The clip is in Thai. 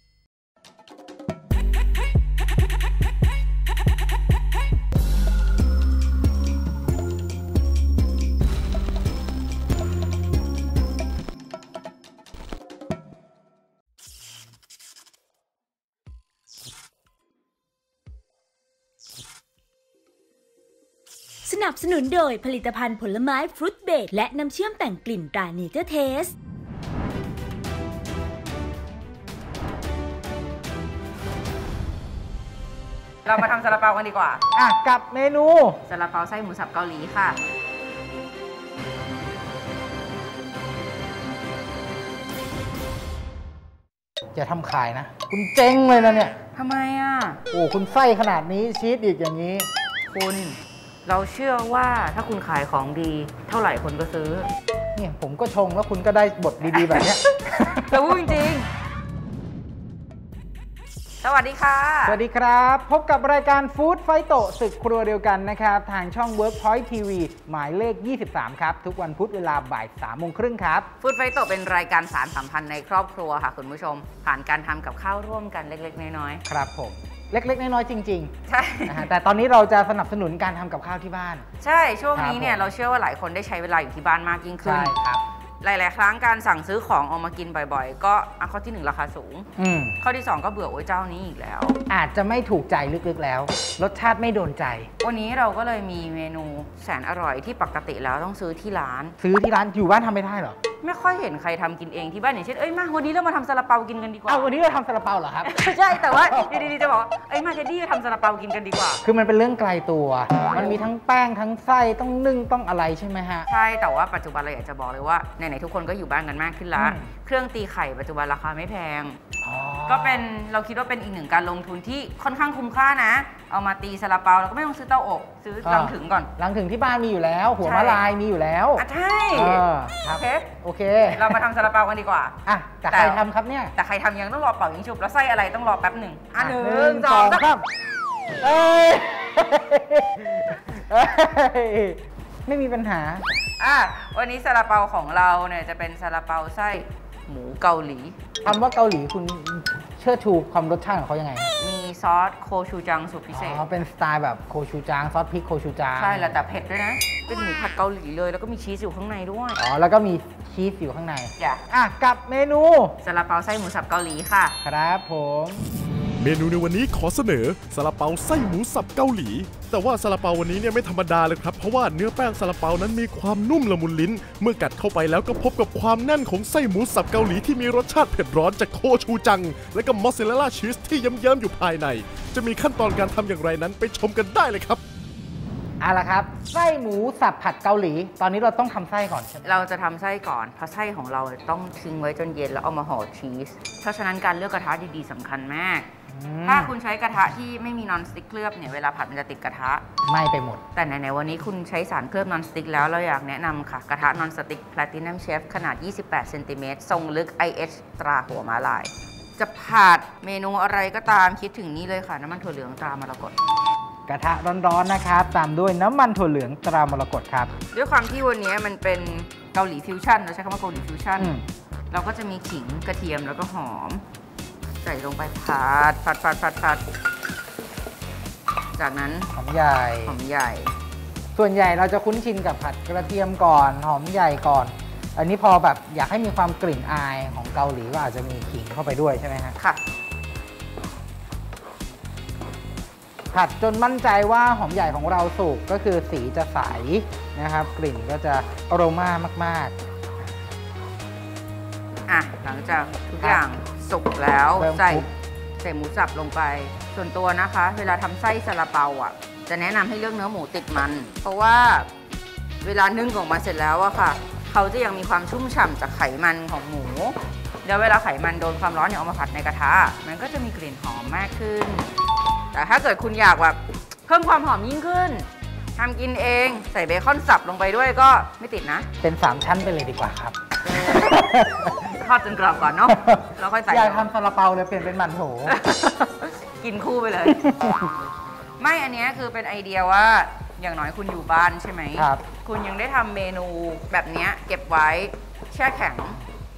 นับสนุนโดยผลิตภัณฑ์ผลไม้ฟรุตเบรดและน้ำเชื่อมแต่งกลิ่นตราเนเจอร์เทสเรามาทำซาลาเปากันดีกว่า อะ กับเมนูซาลาเปาไส้หมูสับเกาหลีค่ะ จะทำขายนะ คุณเจ๊งเลยนะเนี่ย ทำไมอะ โอ้ คุณไส้ขนาดนี้ชีสอีกอย่างนี้ คุณ เราเชื่อว่าถ้าคุณขายของดีเท่าไหร่คนก็ซื้อ เนี่ยผมก็ชงแล้วคุณก็ได้บทดีๆแบบเนี้ยแต่พูดจริงๆ สวัสดีค่ะ สวัสดีครับ พบกับรายการฟู้ดไฟโตศึกครัวเดียวกันนะครับ ทางช่อง Workpoint TV หมายเลข 23 ครับ ทุกวันพุธเวลาบ่าย3โมงครึ่งครับ ฟู้ดไฟโตเป็นรายการสารสัมพันธ์ในครอบครัวค่ะ คุณผู้ชม ผ่านการทำกับข้าวร่วมกันเล็กๆ น้อยครับผมเล็กๆ น้อยๆ จริงๆ ใช่ๆนะฮะแต่ตอนนี้เราจะสนับสนุนการทำกับข้าวที่บ้าน ใช่ ช่วงนี้เนี่ยครับผมเราเชื่อว่าหลายคนได้ใช้เวลาอยู่ที่บ้านมากยิ่งขึ้น ใช่ครับ หลาย ๆ ครั้งการสั่งซื้อของออกมากินบ่อย ๆ ก็อะข้อที่หนึ่งราคาสูง อืม ข้อที่ 2 ก็เบื่อโอ้ยเจ้านี้อีกแล้ว อาจจะไม่ถูกใจลึกๆแล้ว รสชาติไม่โดนใจ วันนี้เราก็เลยมีเมนูแสนอร่อยที่ปกติแล้วต้องซื้อที่ร้าน ซื้อที่ร้านอยู่บ้านทำไม่ได้เหรอไม่ค่อยเห็นใครทำกินเองที่บ้านอย่างเช่นเอ้ยมาวันนี้เรามาทำซาลาเปากินกันดีกว่า เอาวันนี้เราทำซาลาเปาเหรอครับ ใช่แต่ว่าอยู่ดีๆจะบอกว่าเอ้ยมาเจดดี้ทำซาลาเปากินกันดีกว่า คือมันเป็นเรื่องไกลตัว มันมีทั้งแป้งทั้งไส้ต้องนึ่งต้องอะไรใช่ไหมฮะ ใช่แต่ว่าปัจจุบันเราอยากจะบอกเลยว่าไหนๆทุกคนก็อยู่บ้านกันมากขึ้นแล้วอืมเครื่องตีไข่ปัจจุบันราคาไม่แพงอ๋อก็เป็นเราคิดว่าเป็นอีกหนึ่งการลงทุนที่ค่อนข้างคุ้มค่านะ เอามาตีซาลาเปาแล้วก็ไม่ต้องซื้อเตาอบ ซื้อลังถึงก่อน ลังถึงที่บ้านมีอยู่แล้ว หัวใช่มะลายมีอยู่แล้วอะใช่เออครัโอบเคโอเค เรามาทำซาลาเปากันดีกว่าอะแต่แต่ใครทำครับเนี่ยแต่ใครทำยังต้องรอเป่ายิงฉุบแล้วไส้อะไรต้องรอแป๊บหนึ่งอะหนึ่หนึ่งงสสอองงสามสามเอ้ยเอ้ย ไม่มีปัญหา อะวันนี้ซาลาเปาของเราเนี่ยจะเป็นซาลาเปาไส้หมูเกาหลีคำว่าเกาหลีคุณเชื่อชูความรสชาติของเขายังไง มีซอสโคชูจังสูตรพิเศษอ๋อเป็นสไตล์แบบโคชูจางซอสพริกโคชูจางใช่แล้วแต่เผ็ดด้วยนะ เป็นหมูผัดเกาหลีเลยแล้วก็มีชีสอยู่ข้างในด้วยอ๋อแล้วก็มีชีสอยู่ข้างในอย่าอะกับเมนูซาลาเปาไส้หมูสับเกาหลีค่ะ ครับผม เมนูในวันนี้ขอเสนอซาลาเปาไส้หมูสับเกาหลี แต่ว่าซาลาเปาวันนี้เนี่ยไม่ธรรมดาเลยครับ เพราะว่าเนื้อแป้งซาลาเปานั้นมีความนุ่มละมุนลิ้น เมื่อกัดเข้าไปแล้วก็พบกับความแน่นของไส้หมูสับเกาหลีที่มีรสชาติเผ็ดร้อนจากโคชูจัง และก็มอสซาเรลล่าชีสที่เยิ้มๆอยู่ภายใน จะมีขั้นตอนการทำอย่างไรนั้นไปชมกันได้เลยครับ เอาละครับ ไส้หมูสับผัดเกาหลี ตอนนี้เราต้องทำไส้ก่อนใช่ไหมเราจะทำไส้ก่อน เพราะไส้ของเราต้องทิ้งไว้จนเย็นแล้วเอามาห่อชีส เพราะฉะนั้นการเลือกกระทะดีๆสำคัญมากอืมถ้าคุณใช้กระทะที่ไม่มีนอนสติ๊กเคลือบเนี่ยเวลาผัดมันจะติดกระทะไหม่ไปหมด แต่ไหนๆวันนี้คุณใช้สารเคลือบนอนสติ๊กแล้วเราอยากแนะนำค่ะ กระทะนอนสติ๊กแพลตินัมเชฟขนาด 28 เซนติเมตรทรงลึก IH ตราหัวม้าลาย จะผัดเมนูอะไรก็ตามคิดถึงนี่เลยค่ะน้ำมันถั่วเหลืองตรามรกต กระทะร้อนๆนะครับ ตามด้วยน้ำมันถั่วเหลืองตรามรกตครับ ด้วยความที่วันนี้มันเป็นเกาหลีฟิวชั่นเราใช้คำว่าเกาหลีฟิวชั่น อืม เราก็จะมีขิงกระเทียมแล้วก็หอม ใส่ลงไปผัดผัดผัดผัดผัดจากนั้นหอมใหญ่ หอมใหญ่ ส่วนใหญ่เราจะคุ้นชินกับผัดกระเทียมก่อนหอมใหญ่ก่อน อันนี้พอแบบอยากให้มีความกลิ่นอายของเกาหลีก็อาจจะมีขิงเข้าไปด้วยใช่ไหมฮะ ค่ะ ผัดจนมั่นใจว่าหอมใหญ่ของเราสุกก็คือสีจะใสนะครับ กลิ่นก็จะอโรมามาก อะหลังจากทุกอย่างสุกแล้วเริ่มใส่คลุก ใส่หมูสับลงไป ส่วนตัวนะคะ เวลาทำไส้ซาลาเปาอะ จะแนะนำให้เลือกเนื้อหมูติดมัน เพราะว่าเวลานึ่งออกมาเสร็จแล้วอะค่ะ เขาจะยังมีความชุ่มฉ่ำจากไขมันของหมู แล้วเวลาไขมันโดนความร้อนเนี่ยเอามาผัดในกระทะมันก็จะมีกลิ่นหอมมากขึ้น แต่ถ้าเกิดคุณอยากแบบเพิ่มความหอมยิ่งขึ้นทำกินเองใส่เบคอนสับลงไปด้วยก็ไม่ติดนะๆเป็น 3 ชั้นไปเลยดีกว่าครับ ทอดจนกรอบก่อนเนาะแล้วค่อยใส่อยากทำซาลาเปาเลยเปลี่ยนเป็นหมันโถ กินคู่ไปเลย ไม่อันเนี้ยคือเป็นไอเดียว่าอย่างน้อยคุณอยู่บ้านใช่ไหมครับ คุณยังได้ทำเมนูแบบเนี้ยเก็บไว้แช่แข็ง